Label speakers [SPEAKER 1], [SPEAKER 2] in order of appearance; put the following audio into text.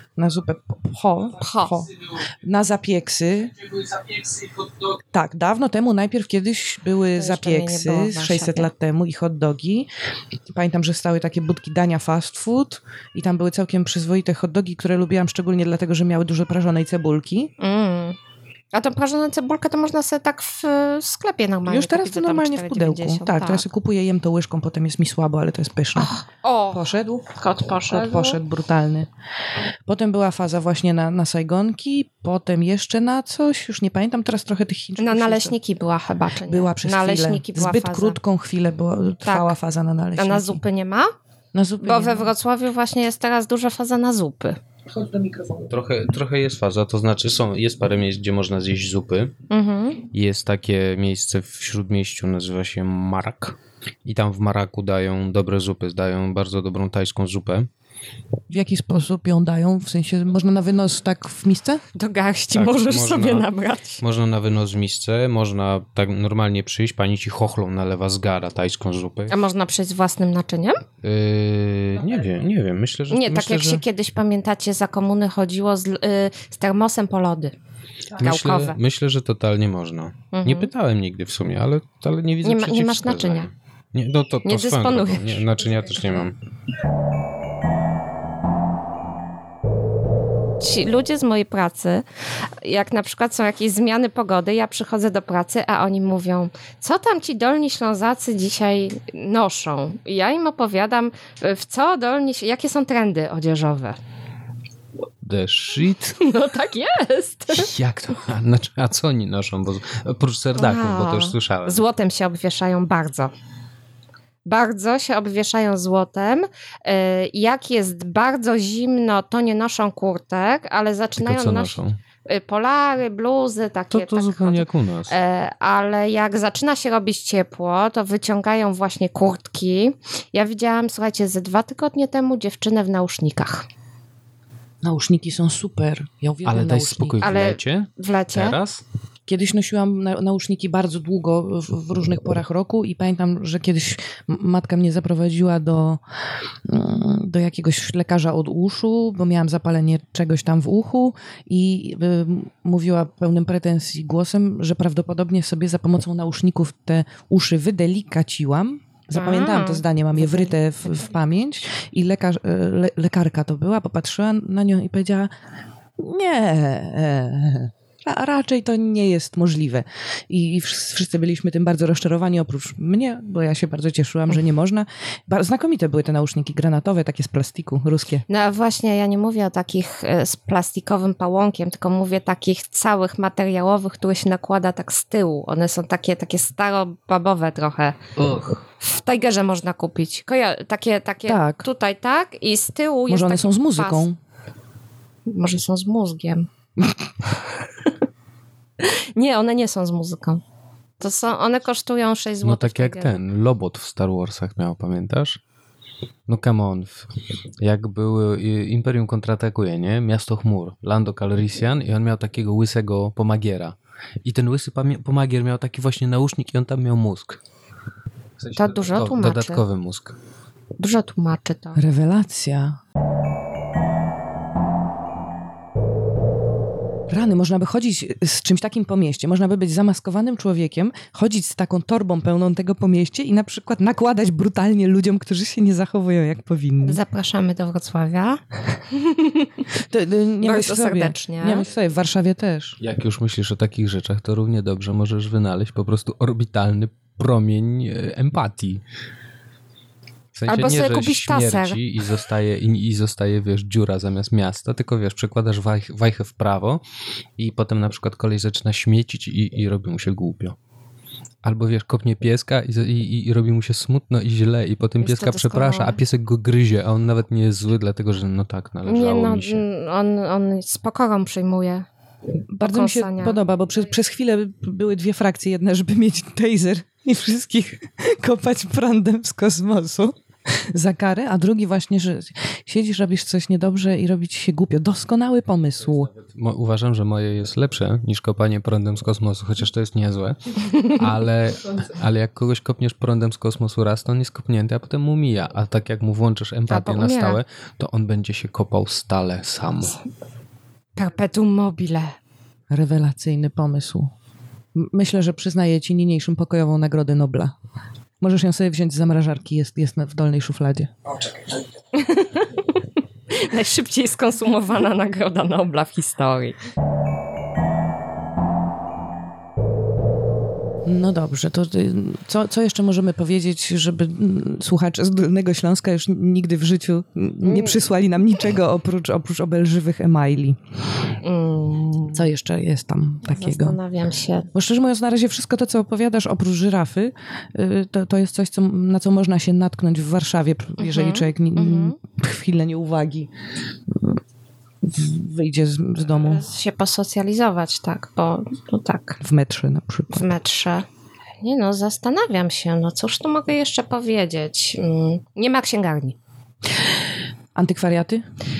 [SPEAKER 1] na zupę p- pho,
[SPEAKER 2] Pho.
[SPEAKER 1] na zapieksy. Tak, dawno temu, najpierw kiedyś były
[SPEAKER 2] jeszcze mnie nie
[SPEAKER 1] zapieksy,
[SPEAKER 2] było w
[SPEAKER 1] z
[SPEAKER 2] Warszawie.
[SPEAKER 1] 600 lat temu i hot dogi. Pamiętam, że stały takie budki dania fast food i tam były całkiem przyzwoite hot dogi, które lubiłam szczególnie dlatego, że miały dużo prażonej cebulki.
[SPEAKER 2] Mm. A tą prażoną cebulkę to można sobie tak w e, sklepie normalnie
[SPEAKER 1] Już teraz
[SPEAKER 2] kupić,
[SPEAKER 1] to
[SPEAKER 2] tam
[SPEAKER 1] normalnie w
[SPEAKER 2] 4,90.
[SPEAKER 1] pudełku. Tak, teraz je kupuję, jem to łyżką, potem jest mi słabo, ale to jest pyszne.
[SPEAKER 2] O,
[SPEAKER 1] Poszedł?
[SPEAKER 2] kot poszedł.
[SPEAKER 1] Kot poszedł brutalny. Potem była faza właśnie na, na Saigonki, potem jeszcze na coś, już nie pamiętam, teraz trochę tych chińczyków.
[SPEAKER 2] Na
[SPEAKER 1] się-
[SPEAKER 2] naleśniki była chyba, czy nie?
[SPEAKER 1] tak. Była przez
[SPEAKER 2] naleśniki
[SPEAKER 1] chwilę.
[SPEAKER 2] była
[SPEAKER 1] Zbyt
[SPEAKER 2] faza.
[SPEAKER 1] krótką chwilę była, trwała faza na
[SPEAKER 2] A
[SPEAKER 1] naleśniki.
[SPEAKER 2] na zupy nie ma?
[SPEAKER 1] Na zupy
[SPEAKER 2] Bo
[SPEAKER 1] nie
[SPEAKER 2] we
[SPEAKER 1] ma.
[SPEAKER 2] Wrocławiu właśnie jest teraz duża faza na zupy.
[SPEAKER 3] Trochę, trochę jest faza, to znaczy są, jest parę miejsc, gdzie można zjeść zupy.
[SPEAKER 2] Mhm.
[SPEAKER 3] Jest takie miejsce w Śródmieściu, nazywa się Marak. I tam w Maraku dają dobre zupy, dają bardzo dobrą tajską zupę.
[SPEAKER 1] W jaki sposób ją dają? W sensie, można na wynos tak w misce?
[SPEAKER 2] Do garści
[SPEAKER 3] Tak,
[SPEAKER 2] możesz
[SPEAKER 3] można.
[SPEAKER 2] sobie nabrać.
[SPEAKER 3] Można na wynos w misce, można tak normalnie przyjść, pani ci chochlą nalewa z gara tajską zupę.
[SPEAKER 2] A można przyjść z własnym naczyniem?
[SPEAKER 3] Yy, nie wiem, nie wiem, myślę, że...
[SPEAKER 2] Nie, tak
[SPEAKER 3] myślę,
[SPEAKER 2] jak
[SPEAKER 3] że,
[SPEAKER 2] się kiedyś pamiętacie za komuny chodziło z, l- y, z termosem po lody.
[SPEAKER 3] myślę,
[SPEAKER 2] gałkowe.
[SPEAKER 3] myślę, że totalnie można.
[SPEAKER 2] Mhm.
[SPEAKER 3] Nie pytałem nigdy w sumie, ale, ale nie widzę
[SPEAKER 2] Nie ma- nie masz
[SPEAKER 3] przeciwwskazań.
[SPEAKER 2] naczynia.
[SPEAKER 3] Nie, no to, to
[SPEAKER 2] Nie
[SPEAKER 3] swoją drogą.
[SPEAKER 2] dysponujesz.
[SPEAKER 3] Nie, naczynia też nie mam.
[SPEAKER 2] ci ludzie z mojej pracy, jak na przykład są jakieś zmiany pogody, ja przychodzę do pracy, a oni mówią, co tam ci dolni ślązacy dzisiaj noszą? I ja im opowiadam, e, w co dolni, Śl- jakie są trendy odzieżowe.
[SPEAKER 3] The shit?
[SPEAKER 2] No tak jest.
[SPEAKER 3] Jak to? A, znaczy, a co oni noszą? Bo, oprócz serdaków, bo to już słyszałem.
[SPEAKER 2] Złotem się obwieszają bardzo. Bardzo się obwieszają złotem. Y, Jak jest bardzo zimno, to nie noszą kurtek, ale zaczynają
[SPEAKER 3] Tylko co
[SPEAKER 2] nosić
[SPEAKER 3] noszą?
[SPEAKER 2] y, polary, bluzy, takie.
[SPEAKER 3] To, to
[SPEAKER 2] tak
[SPEAKER 3] zupełnie jak u nas.
[SPEAKER 2] E, ale jak zaczyna się robić ciepło, to wyciągają właśnie kurtki. Ja widziałam, słuchajcie, ze dwa tygodnie temu dziewczynę w nausznikach
[SPEAKER 1] Nauszniki są super. Ja uwielbiam
[SPEAKER 3] Ale daj
[SPEAKER 1] nauszniki.
[SPEAKER 3] spokój w
[SPEAKER 2] Ale-
[SPEAKER 3] lecie?
[SPEAKER 2] w lecie.
[SPEAKER 3] Teraz? No
[SPEAKER 1] Kiedyś nosiłam na, nauszniki bardzo długo w, w różnych porach roku i pamiętam, że kiedyś m- matka mnie zaprowadziła do, mm, do jakiegoś lekarza od uszu, bo miałam zapalenie czegoś tam w uchu i y, mówiła pełnym pretensji głosem, że prawdopodobnie sobie za pomocą nauszników te uszy wydelikaciłam. Zapamiętałam
[SPEAKER 2] A.
[SPEAKER 1] to zdanie, mam je wryte w, e, w pamięć i lekarz, le, lekarka to była, popatrzyła na nią i powiedziała Nie. e, Ra, raczej to nie jest możliwe. I, i wszyscy wszyscy byliśmy tym bardzo rozczarowani, oprócz mnie, bo ja się bardzo cieszyłam, że nie można. Ba- znakomite były te nauszniki granatowe, takie z plastiku, ruskie.
[SPEAKER 2] No a właśnie, ja nie mówię o takich e, z plastikowym pałąkiem, tylko mówię takich całych materiałowych, które się nakłada tak z tyłu. One są takie, takie starobabowe trochę. W Tigerze można kupić. Koja- takie, takie
[SPEAKER 1] Tak.
[SPEAKER 2] tutaj tak i z tyłu jest
[SPEAKER 1] Może one
[SPEAKER 2] taki
[SPEAKER 1] są z muzyką.
[SPEAKER 2] Pas. Może są z mózgiem. nie, one nie są z muzyką. To są, one kosztują 6 zł.
[SPEAKER 3] No tak jak ten, Lobot w Star Warsach miał, pamiętasz? No come on, w- jak były y, Imperium kontratakuje, nie? Miasto chmur, Lando Calrissian i on miał takiego łysego pomagiera. I ten łysy pami- pomagier miał taki właśnie nausznik i on tam miał mózg. W sensie
[SPEAKER 2] To dużo
[SPEAKER 3] dodatko-
[SPEAKER 2] tłumaczy.
[SPEAKER 3] Dodatkowy mózg.
[SPEAKER 2] Dużo tłumaczy to.
[SPEAKER 1] Rewelacja. Rany, można by chodzić z czymś takim po mieście. Można by być zamaskowanym człowiekiem, chodzić z taką torbą pełną tego po mieście i na przykład nakładać brutalnie ludziom, którzy się nie zachowują jak powinni.
[SPEAKER 2] Zapraszamy do Wrocławia.
[SPEAKER 1] To, to nie
[SPEAKER 2] Bardzo
[SPEAKER 1] myśl sobie.
[SPEAKER 2] serdecznie.
[SPEAKER 1] Nie myśl sobie, w Warszawie też.
[SPEAKER 3] Jak już myślisz o takich rzeczach, to równie dobrze możesz wynaleźć po prostu orbitalny promień e, empatii. W sensie
[SPEAKER 2] Albo
[SPEAKER 3] nie,
[SPEAKER 2] sobie
[SPEAKER 3] że
[SPEAKER 2] kupisz
[SPEAKER 3] śmierci
[SPEAKER 2] taser.
[SPEAKER 3] I zostaje, i, i zostaje, wiesz, dziura zamiast miasta, tylko wiesz, przekładasz wajch, wajchę w prawo i potem na przykład kolej zaczyna śmiecić i, i robi mu się głupio. Albo wiesz, kopnie pieska i, z- i, i- i robi mu się smutno i źle i potem
[SPEAKER 2] Jest to
[SPEAKER 3] pieska przeprasza,
[SPEAKER 2] doskonałe.
[SPEAKER 3] a piesek go gryzie, a on nawet nie jest zły, dlatego że no tak,
[SPEAKER 2] Nie
[SPEAKER 3] należało
[SPEAKER 2] no,
[SPEAKER 3] mi się.
[SPEAKER 2] n- on, on z pokorą przyjmuje.
[SPEAKER 1] Bardzo mi się
[SPEAKER 2] Pokąsania.
[SPEAKER 1] podoba, bo przez, przez chwilę były dwie frakcje. Jedna, żeby mieć taser i wszystkich kopać prądem z kosmosu za karę, a drugi właśnie, że siedzisz, robisz coś niedobrze i robi ci się głupio. Doskonały pomysł.
[SPEAKER 3] Mo- uważam, że moje jest lepsze niż kopanie prądem z kosmosu, chociaż to jest niezłe, ale, ale jak kogoś kopniesz prądem z kosmosu raz, to on jest kopnięty, a potem mu mija, a tak jak mu włączysz empatię
[SPEAKER 2] Albo
[SPEAKER 3] na
[SPEAKER 2] umiera.
[SPEAKER 3] stałe, to on będzie się kopał stale sam.
[SPEAKER 2] Perpetuum mobile.
[SPEAKER 1] Rewelacyjny pomysł. M- Myślę, że przyznaję ci niniejszym pokojową Nagrodę Nobla. Możesz ją sobie wziąć z zamrażarki, jest, jest na- w dolnej szufladzie.
[SPEAKER 2] Najszybciej skonsumowana nagroda Nobla w historii.
[SPEAKER 1] No dobrze, to y, co, co jeszcze możemy powiedzieć, żeby mm, słuchacze z Dolnego Śląska już nigdy w życiu mm, nie przysłali nam niczego oprócz, oprócz obelżywych emaili?
[SPEAKER 2] Mm,
[SPEAKER 1] Co jeszcze jest tam takiego?
[SPEAKER 2] Zastanawiam się.
[SPEAKER 1] Bo szczerze mówiąc, na razie wszystko to, co opowiadasz oprócz żyrafy, y, to, to jest coś, co, na co można się natknąć w Warszawie, p- jeżeli człowiek ni,
[SPEAKER 2] mhm.
[SPEAKER 1] chwilę nieuwagi w- wyjdzie z, z domu
[SPEAKER 2] Się posocjalizować, tak, bo no tak,
[SPEAKER 1] w metrze na
[SPEAKER 2] w
[SPEAKER 1] przykład.
[SPEAKER 2] metrze. Nie no, zastanawiam się, no cóż tu mogę jeszcze powiedzieć. Mm, Nie ma księgarni.
[SPEAKER 1] Antykwariaty?